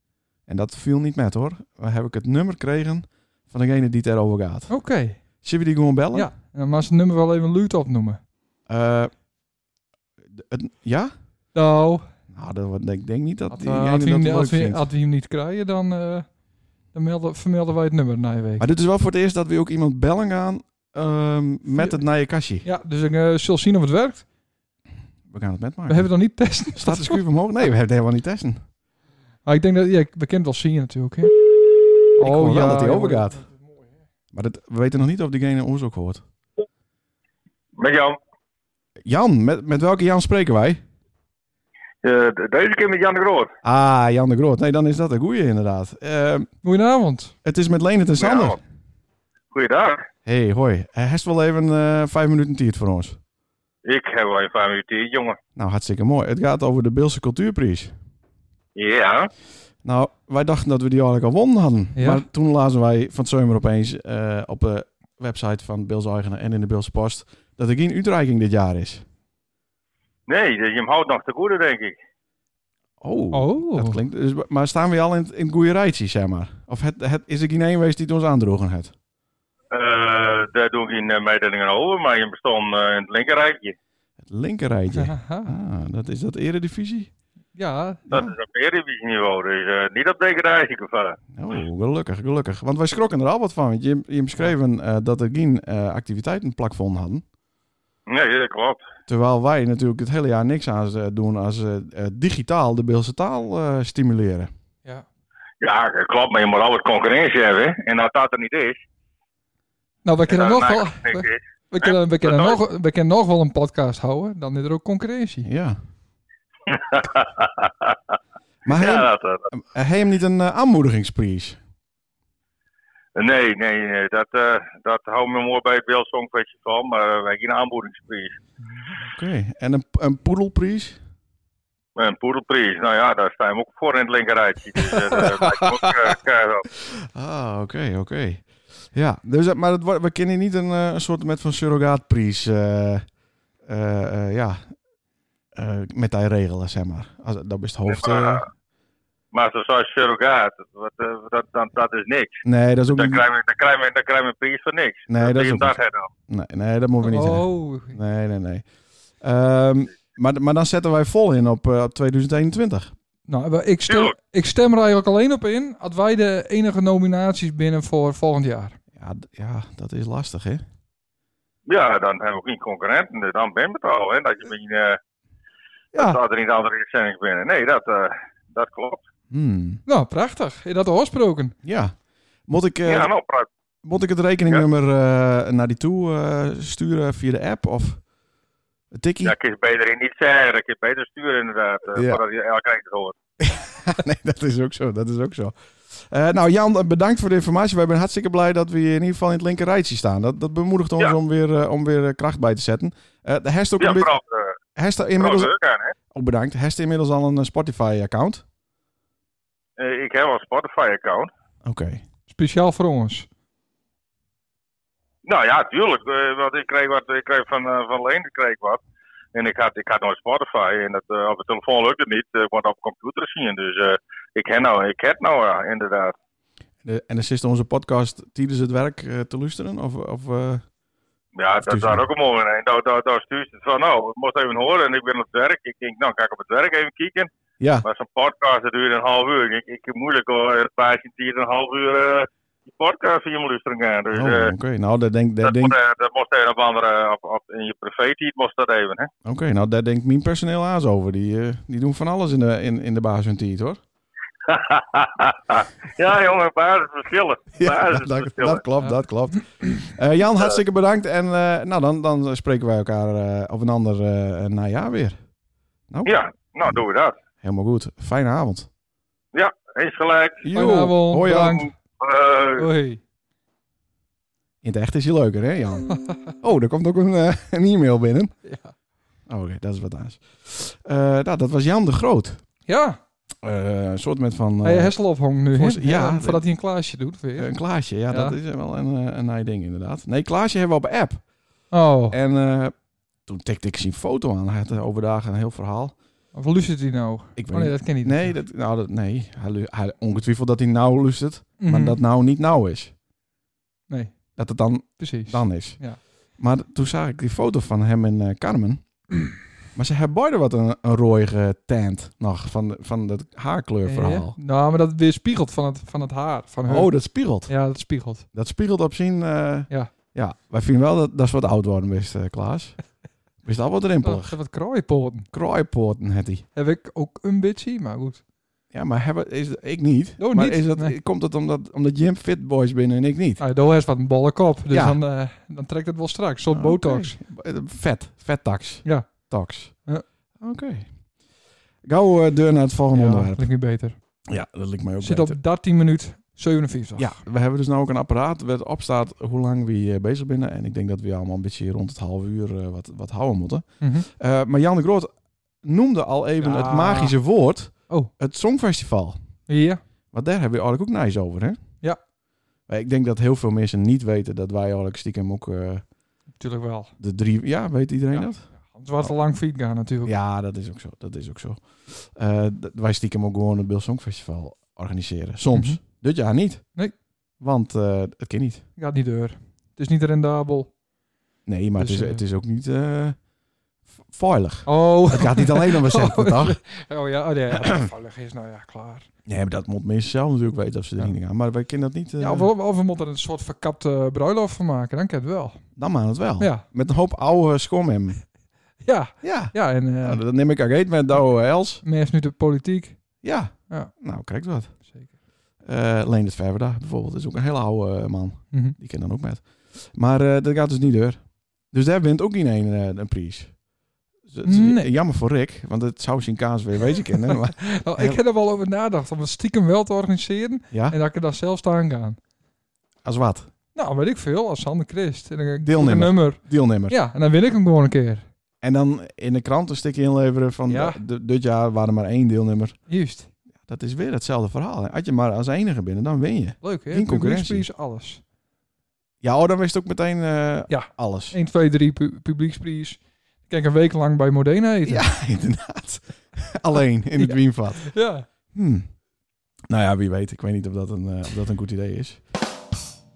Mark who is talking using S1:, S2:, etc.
S1: en dat viel niet met hoor, maar heb ik het nummer gekregen van degene die het erover gaat.
S2: Oké.
S1: Zullen we die gewoon bellen?
S2: Ja, en dan mag ze het nummer wel even luid opnoemen.
S1: Eh, het, ja?
S2: Nou,
S1: Nou, dat, wordt- ik denk niet dat
S2: had,
S1: die
S2: eh, had hij
S1: dat
S2: hem-
S1: leuk
S2: als we-
S1: vindt.
S2: had hij hem niet krijgen, dan, eh, dan melden, vermelden wij het nummer na je week.
S1: Maar dit is wel voor het eerst dat we ook iemand bellen gaan ehm, met het naar je kastje.
S2: Ja, dus ik eh, zal zien of het werkt.
S1: We gaan het met
S2: We
S1: maken.
S2: hebben Oh, het nog niet testen.
S1: Staat de schuur omhoog? Nee, we hebben het helemaal niet testen.
S2: Maar Ah, ik denk dat, ja, we kennen het wel zien natuurlijk. Hè? Oh,
S1: Ik hoor wel dat hij
S2: ja,
S1: overgaat. Maar dat, we weten nog niet of diegene ons ook hoort.
S3: Met Jan.
S1: Jan, met, met welke Jan spreken wij?
S3: Eh, de- deze keer met Jan de Groot.
S1: Ah, Jan de Groot. Nee, dan is dat een goeie inderdaad. Ehm,
S2: Goedenavond.
S1: het is met Leendert en Sander.
S3: Ja. Goeiedag.
S1: hey, hoi. Eh, Heeft wel even eh, vijf minuten tijd voor ons?
S3: Ik heb wel een paar minuten hier, jongen.
S1: Nou, hartstikke mooi. Het gaat over de Beelse Cultuurprijs.
S3: Ja.
S1: Nou, wij dachten dat we die eigenlijk al wonnen hadden.
S2: Ja.
S1: Maar toen lazen wij van het zomer opeens eh, op de website van Bills Eigenaar en in de Bills Post dat er geen uitreiking dit jaar is.
S3: Nee, dus je hem houdt nog te goede, denk ik.
S1: Oh,
S2: Oh.
S1: dat klinkt. Dus, maar staan we al in, het- in het goede rijtje, zeg maar? Of het, het, is er geen een geweest die het ons aandrogen heeft?
S3: Eh, daar doe ik geen eh, mededelingen over, maar je bestond eh, in het linkerrijtje.
S1: Het linker rijtje.
S2: Haha.
S1: Ah, dat is dat eredivisie?
S2: Ja,
S3: Dat is op Eredivisie-niveau, dus eh, niet op linkerrijtje gevallen.
S1: Oh, gelukkig, gelukkig. Want wij schrokken er al wat van. Want je, je beschreven eh, dat er geen eh, activiteiten plakvond hadden.
S3: Nee, dat klopt.
S1: Terwijl wij natuurlijk het hele jaar niks aan eh, doen als eh, eh, digitaal de Beelse taal eh, stimuleren.
S2: Ja.
S3: Ja, dat klopt, maar je moet altijd concurrentie hebben. En als dat er niet is,
S2: Nou, we kunnen
S3: dan
S2: nog
S3: maakt
S2: wel...
S3: het niks
S2: We,
S3: uit.
S2: we kunnen, we, kunnen
S3: dat
S2: nog, we kunnen nog wel een podcast houden. Dan is er ook concurrentie.
S1: Ja. maar
S3: Ja,
S1: hij
S3: dat, dat-
S1: hij hem niet een eh, aanmoedigingsprijs?
S3: nee, nee, nee, dat, eh dat houdt me mooi bij het Beeld Songfestival, maar eh, wij hebben geen aanboedingsprijs.
S1: Oké. En een, een poedelprijs?
S3: Een poedelprijs, nou ja, daar sta je hem ook voor in het linkerrijtje. Dus, eh, dat lijkt me ook, eh, keihard op.
S1: Ah, oké, oké. Ja, dus, dat- maar dat, wordt- we kennen niet een, eh, een soort met van surrogaatprijs. eh, eh, eh, ja. Eh, met die regelen, zeg maar. Als, dat is het hoofd.
S3: Ja,
S1: eh.
S3: maar zo- zoals surrogaat, wat, eh, dat, dat, dat is niks.
S1: nee, dat is ook
S3: Dan
S1: niet.
S3: krijg je, dan krijg je, dan krijg je een prijs voor niks.
S1: Mm. Nee, dat is
S3: je
S1: ook
S3: hem
S1: niet.
S3: daar dan.
S1: Nee, nee, dat moeten we niet hebben.
S2: Oh,
S1: Nee, nee, nee. Ehm, maar, maar dan zetten wij vol in op, eh, op 2021.
S2: nou, we- ik stem,
S3: Tuurlijk.
S2: ik stem er eigenlijk alleen op in... als wij de enige nominaties binnen voor volgend jaar.
S1: Ja, d- ja, dat is lastig, hè?
S3: Ja, dan hebben we geen concurrenten, dus dan ben je het al. Hè, dat je misschien, eh,
S1: Ja.
S3: dat er niet andere instellingen binnen. Nee, dat, eh, dat klopt.
S1: Hmm.
S2: Nou, prachtig. Is dat afgesproken?
S1: Ja. Moet ik, eh,
S3: Ja, nou, pra-
S1: moet ik het rekeningnummer eh, naar die toe eh, sturen via de app of een tikkie?
S3: ja, kun je beter in niet zeggen. Dat kun je beter sturen, inderdaad. eh,
S1: Ja.
S3: Voordat je elke het hoort.
S1: nee, dat is ook zo. Dat is ook zo. Eh, nou, Jan, eh, bedankt voor de informatie. Wij zijn hartstikke blij dat we hier in ieder geval in het linker rijtje staan. Dat, dat bemoedigt ons
S3: Ja.
S1: om, weer, eh, om weer eh, kracht bij te zetten. Eh de herst ook
S3: Ja,
S1: een beetje.
S3: vooral, eh,
S1: Herst
S3: vooral
S1: inmiddels,
S3: leuk aan, hè.
S1: oh, bedankt. Herst inmiddels al een eh, Spotify-account.
S3: Eh, ik heb al een Spotify-account.
S1: Oké.
S2: Speciaal voor ons.
S3: Nou ja, tuurlijk. eh, want ik kreeg, wat, ik kreeg van, eh, van Leen kreeg ik wat. En ik had, ik had nooit Spotify. En dat, eh, op de telefoon lukt het niet. eh, want op de computer zien. Dus eh, ik heb nou, ik heb nou ja, inderdaad.
S1: De- en dan zit onze podcast tijdens het werk eh, te luisteren? Of, of, eh,
S3: Ja, dat is
S1: tussen.
S3: daar ook een mooi in. Daar, daar, daar stuurt het van, nou, ik moest even horen. En ik ben op het werk. Ik denk, nou, kan ik op het werk even kijken.
S1: ja,
S3: Maar zo'n podcast, dat duurt een half uur. Ik, ik heb moeilijk hoor. Een paasje hier een half uur eh, die podcast van je moet luisteren gaan. Dus
S1: Oh,
S3: eh,
S1: oké. Nou, daar denk, daar
S3: dat, moet,
S1: denk,
S3: eh, dat moest even op andere, op, op- in je privé-tijd moest dat even, hè.
S1: oké, nou, daar denkt mijn personeel aan over. Die, eh, die doen van alles in de, in, in de baas hun tiet, hoor.
S3: ja, jongen, basisverschillen.
S1: dat, dat-
S3: Basisverschillen.
S1: dat klopt,
S2: Ja.
S1: dat klopt. Eh, Jan, hartstikke bedankt. En eh, nou, dan, dan spreken wij elkaar eh op een ander eh najaar weer. Nou,
S3: Ja, nou doen we dat.
S1: helemaal goed. Fijne avond.
S3: Ja, eens gelijk.
S1: Jo,
S2: avond,
S1: hoi Jan.
S2: bedankt.
S3: Eh,
S2: Hoi.
S1: In het echt is je leuker, hè Jan? oh, er komt ook een, eh, een e-mail binnen.
S2: Ja.
S1: Oh, oké, dat is wat anders. Eh, nou, dat was Jan de Groot.
S2: ja.
S1: Eh, een soort met van... eh,
S2: Ah, Hij Hessel ophongt nu.
S1: voor-
S2: hè?
S1: ja,
S2: Ja, voordat hij een klaasje doet weer.
S1: Een Klaasje, ja,
S2: Ja.
S1: dat is wel een, eh, een naai ding inderdaad. Nee, Klaasje hebben we op app.
S2: Oh,
S1: En eh, toen tikte ik zijn foto aan. Hij had eh, overdag een heel verhaal.
S2: of luistert hij nou?
S1: Ik weet
S2: Oh nee,
S1: niet.
S2: dat ken ik niet.
S1: Nee, dat, nou, dat, nee. Hij, lu- hij, ongetwijfeld dat hij nauw luistert.
S2: Mhm.
S1: Maar dat nou niet nauw is.
S2: Nee,
S1: Dat het dan,
S2: precies.
S1: dan is.
S2: Ja.
S1: Maar d- toen zag ik die foto van hem en eh, Carmen. maar ze hebben beide wat een, een rooige tent nog. Van, de- van dat haarkleurverhaal.
S2: Eh, Nou, maar dat weerspiegelt van het, van het haar. Van haar.
S1: Oh, dat spiegelt.
S2: Ja, dat spiegelt.
S1: Dat spiegelt op zien. eh,
S2: Ja.
S1: ja. Wij vinden wel dat, dat is wat oud worden, best, eh, Klaas. Best al wat
S2: Dat
S1: rimpelig.
S2: zijn wat kraaipoten.
S1: Kraaipoorten had hij.
S2: Heb ik ook een beetje, maar goed.
S1: Ja, maar hebben, is, ik niet.
S2: Oh,
S1: maar
S2: niet?
S1: Is dat,
S2: Nee.
S1: Komt het omdat, omdat Jim fit boys binnen en ik niet?
S2: Nou, Doha is wat een ballenkop. Dus
S1: Ja.
S2: dan, eh, dan trekt het wel straks. Zo'n
S1: Oké.
S2: botox.
S1: Eh, Vet. Vet tax.
S2: Ja.
S1: Tax.
S2: Ja.
S1: Oké. Gauw eh, deur naar het volgende
S2: ja,
S1: onderwerp.
S2: lijkt me beter.
S1: Ja, dat lijkt mij ook
S2: Zit
S1: beter.
S2: op 13 minuut 57.
S1: Ja, we hebben dus nou ook een apparaat waar op staat hoe lang we hier bezig binnen. En ik denk dat we allemaal een beetje rond het half uur eh, wat, wat houden moeten.
S2: Mhm.
S1: Eh, maar Jan de Groot noemde al even
S2: Ja.
S1: het magische woord.
S2: Oh.
S1: Het Songfestival.
S2: Ja.
S1: Want daar hebben we eigenlijk ook nice over, hè?
S2: Ja.
S1: Maar ik denk dat heel veel mensen niet weten dat wij eigenlijk stiekem ook eh,
S2: natuurlijk wel.
S1: de drie... Ja, weet iedereen
S2: Ja.
S1: dat?
S2: Anders was het een lang feed gaan natuurlijk.
S1: Ja, dat is ook zo. Dat is ook zo. Eh, d- wij stiekem ook gewoon het Bill Songfestival organiseren. Soms.
S2: Mhm.
S1: Dit jaar niet.
S2: Nee.
S1: Want eh, het kan niet.
S2: Gaat niet deur. Het is niet rendabel.
S1: Nee, maar
S2: Dus,
S1: het, is,
S2: eh,
S1: het is ook niet eh, veilig.
S2: Oh.
S1: Het gaat niet alleen om een centen, toch?
S2: Oh ja, oh ja, ja. dat toevallig is nou ja, klaar.
S1: Nee, maar dat moet mensen zelf natuurlijk weten of ze erin gaan. Maar wij kennen dat niet. eh,
S2: Ja, of, we- of we moeten er een soort verkapte bruiloft van maken, dan kan het wel.
S1: Dan maar het wel.
S2: Ja,
S1: Met een hoop oude schomhem.
S2: ja,
S1: Ja.
S2: ja en eh
S1: Nou, dat neem ik ook eet met Douwe Els.
S2: mensen nu de politiek.
S1: Ja.
S2: Ja.
S1: Nou, kijk wat.
S2: Zeker.
S1: Eh Leendert Verwerda bijvoorbeeld is ook een hele oude eh, man.
S2: Mhm.
S1: Die ken dan ook met. Maar eh, dat gaat dus niet door. Dus daar wint ook niet één eh, een prijs. Dus het is
S2: Nee.
S1: Jammer voor Rick, want het zou zijn kaas weer wezen kennen. Maar,
S2: Nou, ik heb er wel over nagedacht om het stiekem wel te organiseren
S1: ja,
S2: en dat ik er dan zelf staan gaan.
S1: als wat?
S2: Nou, weet ik veel, als Sander Christ. En dan doe ik
S1: Deelnemer.
S2: Een nummer.
S1: Deelnemer.
S2: Ja, en dan win ik hem gewoon een keer.
S1: En dan in de krant een stukje inleveren van
S2: Ja.
S1: d- d- dit jaar waren er maar één deelnemer.
S2: Juist.
S1: Dat is weer hetzelfde verhaal. hè. Had je maar als enige binnen, dan win je.
S2: Leuk, hè?
S1: Geen concurrentie.
S2: Publieksprijs, alles.
S1: Ja, oh, dan wist ook meteen eh,
S2: Ja.
S1: alles.
S2: 1, 2, 3, pu- publieksprijs. Ik kan een week lang bij Modena eten.
S1: Ja, inderdaad. Alleen in het
S2: Ja.
S1: wienvat.
S2: Ja.
S1: Hm. Nou ja, wie weet. Ik weet niet of dat een, eh, of dat een goed idee is.